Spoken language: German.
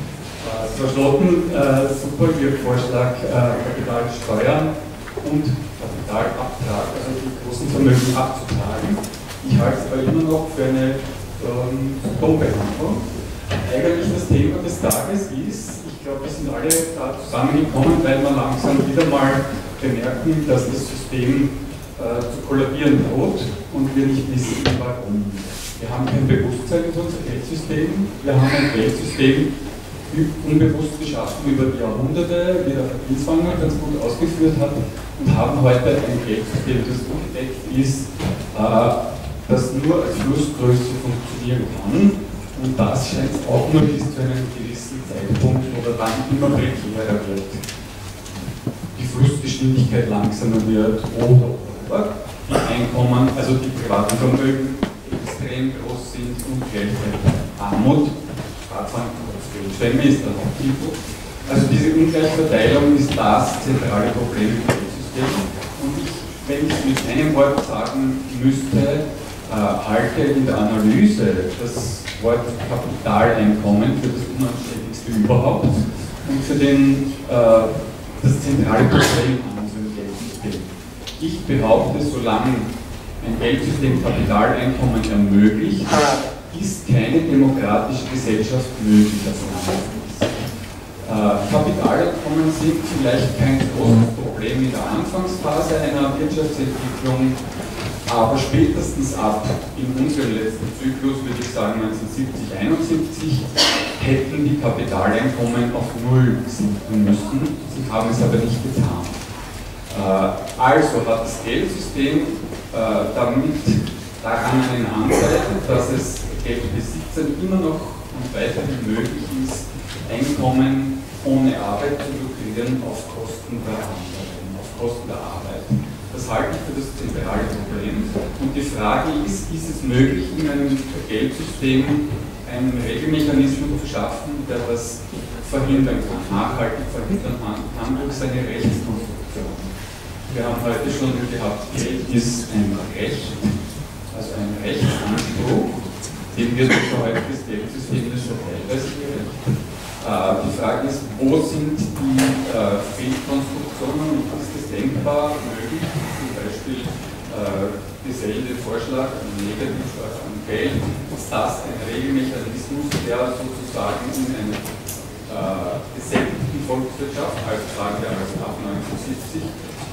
Äh, Frau Schlotten, äh, super Ihr Vorschlag, äh, Kapitalsteuern und Kapitalabtrag, also die großen Vermögen abzutragen. Ich halte es aber immer noch für eine ähm, Symptombehandlung. Eigentlich das Thema des Tages ist, glaube, wir sind alle da zusammengekommen, weil wir langsam wieder mal bemerken, dass das System äh, zu kollabieren droht und wir nicht wissen, warum. Wir haben kein Bewusstsein in unserem Geldsystem, wir haben ein Geldsystem unbewusst geschaffen über die Jahrhunderte, wie der Pilzwanger ganz gut ausgeführt hat, und haben heute ein Geldsystem, das ungedeckt ist, äh, das nur als Flussgröße funktionieren kann. Und das scheint auch nur bis zu einem gewissen Zeitpunkt oder dann immer prekärer wird, die Flussgeschwindigkeit langsamer wird oder, oder die Einkommen, also die privaten Vermögen extrem groß sind und gleichzeitig Armut, Staatsbanken, Geldschwemme ist der Hauptinput. Also diese Ungleichverteilung ist das zentrale Problem im Geldsystem. Und ich, wenn ich es mit einem Wort sagen müsste, äh, halte in der Analyse das Wort Kapitaleinkommen für das unanständige überhaupt und für den, äh, das zentrale Problem an unserem Geldsystem. Ich behaupte, solange ein Geldsystem Kapitaleinkommen ermöglicht, ist keine demokratische Gesellschaft möglich als äh, Kapitaleinkommen sind vielleicht kein großes Problem in der Anfangsphase einer Wirtschaftsentwicklung, aber spätestens ab in unserem letzten Zyklus, würde ich sagen 1970, 71, hätten die Kapitaleinkommen auf Null sinken müssen. Sie haben es aber nicht getan. Äh, also hat das Geldsystem äh, damit daran einen Anteil, dass es Geldbesitzern immer noch und weiterhin möglich ist, Einkommen ohne Arbeit zu lukrieren auf Kosten der anderen, auf Kosten der Arbeit. Das halte ich für das zentrale Problem. Und die Frage ist, ist es möglich, in einem Geldsystem einen Regelmechanismus zu schaffen, der das verhindern kann, nachhaltig verhindern kann durch seine Rechtskonstruktion. Wir haben heute schon gehabt, Geld ist ein Recht, also ein Rechtsanspruch, dem wird durch heute das Geldsystem teilweise gerecht. Äh, die Frage ist, wo sind die äh, Fehlkonstruktionen und ist denkbar möglich, Beispiel äh, gesellen den Vorschlag, Negativsteuer an Geld, ist das ein Regelmechanismus, der sozusagen in einer äh, gesenkten Volkswirtschaft, also sagen wir als ab 1970,